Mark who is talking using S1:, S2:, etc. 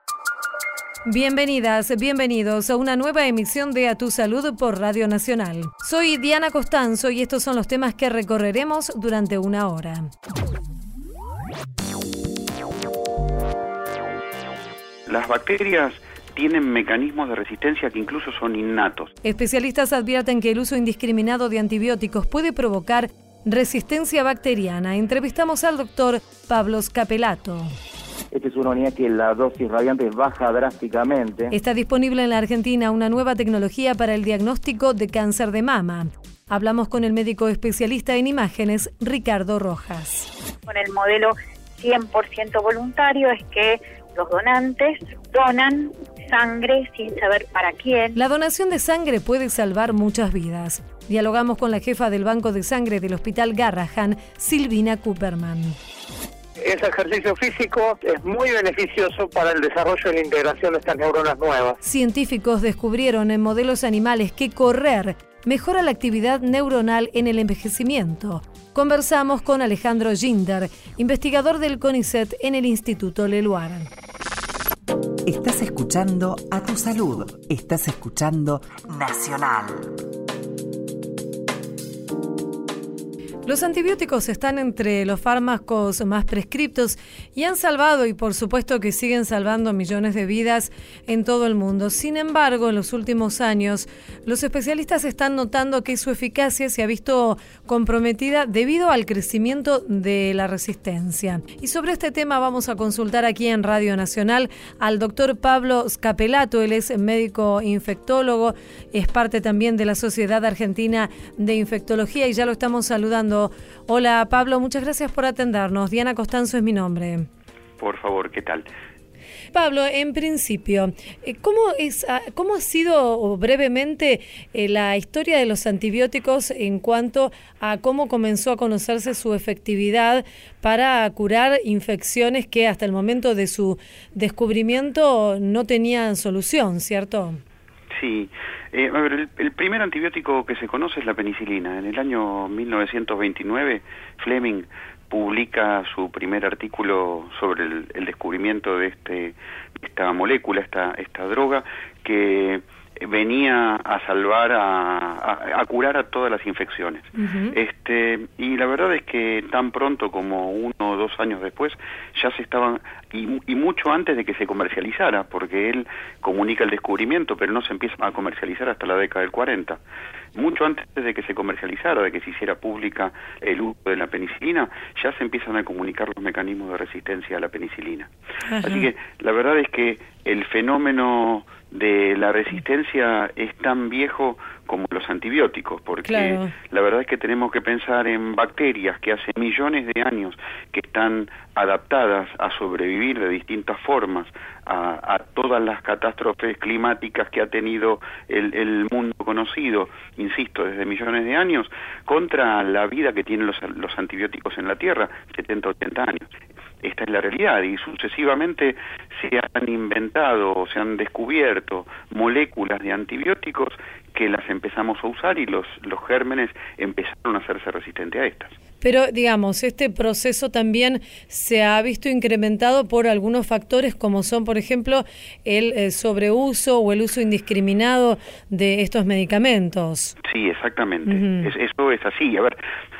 S1: Bienvenidas, bienvenidos a una nueva emisión de A Tu Salud por Radio Nacional. Soy Diana Costanzo y estos son los temas que recorreremos durante una hora.
S2: Las bacterias tienen mecanismos de resistencia que incluso son innatos.
S1: Especialistas advierten que el uso indiscriminado de antibióticos puede provocar resistencia bacteriana. Entrevistamos al doctor Pablo Scapelato.
S3: Esta es una unidad que la dosis radiante baja drásticamente.
S1: Está disponible en la Argentina una nueva tecnología para el diagnóstico de cáncer de mama. Hablamos con el médico especialista en imágenes, Ricardo Rojas.
S4: Con el modelo 100% voluntario es que los donantes donan sangre sin saber para quién.
S1: La donación de sangre puede salvar muchas vidas. Dialogamos con la jefa del Banco de Sangre del Hospital Garrahan, Silvina Cooperman.
S5: Ese ejercicio físico es muy beneficioso para el desarrollo y la integración de estas neuronas nuevas.
S1: Científicos descubrieron en modelos animales que correr mejora la actividad neuronal en el envejecimiento. Conversamos con Alejandro Ginder, investigador del CONICET en el Instituto Leluar.
S6: Estás escuchando a tu salud. Estás escuchando Nacional.
S1: Los antibióticos están entre los fármacos más prescriptos y han salvado y por supuesto que siguen salvando millones de vidas en todo el mundo. Sin embargo, en los últimos años, los especialistas están notando que su eficacia se ha visto comprometida debido al crecimiento de la resistencia. Y sobre este tema vamos a consultar aquí en Radio Nacional al doctor Pablo Scapelato. Él es médico infectólogo, es parte también de la Sociedad Argentina de Infectología y ya lo estamos saludando Hola Pablo, muchas gracias por atendernos. Diana Costanzo es mi nombre.
S2: Por favor, ¿qué tal?
S1: Pablo, en principio, eh, ¿cómo, es, ah, cómo ha sido brevemente eh, la historia de los antibióticos en cuanto a cómo comenzó a conocerse su efectividad para curar infecciones que hasta el momento de su descubrimiento no tenían solución, ¿cierto?
S2: Sí, eh, a ver, el, primer antibiótico que se conoce es la penicilina. En el año 1929, Fleming publica su primer artículo sobre el, descubrimiento de este esta molécula, esta esta droga que venía a salvar, a, a, curar a todas las infecciones. este Y la verdad es que tan pronto como uno o dos años después ya se estaban, y, y, mucho antes de que se comercializara, porque él comunica el descubrimiento, pero no se empieza a comercializar hasta la década del 40. Mucho antes de que se comercializara, de que se hiciera pública el uso de la penicilina, ya se empiezan a comunicar los mecanismos de resistencia a la penicilina. Así que la verdad es que el fenómeno de la resistencia es tan viejo como los antibióticos, porque la verdad es que tenemos que pensar en bacterias que hace millones de años que están adaptadas a sobrevivir de distintas formas a, todas las catástrofes climáticas que ha tenido el, el, mundo conocido, insisto, desde millones de años, contra la vida que tienen los, los antibióticos en la Tierra, 70, 80 años. Esta es la realidad y sucesivamente se han inventado o se han descubierto moléculas de antibióticos que las empezamos a usar y los, los gérmenes empezaron a hacerse resistentes a estas.
S1: Pero, digamos, este proceso también se ha visto incrementado por algunos factores como son, por ejemplo, el eh, sobreuso o el uso indiscriminado de estos medicamentos.
S2: Sí, exactamente. eso es así. A ver,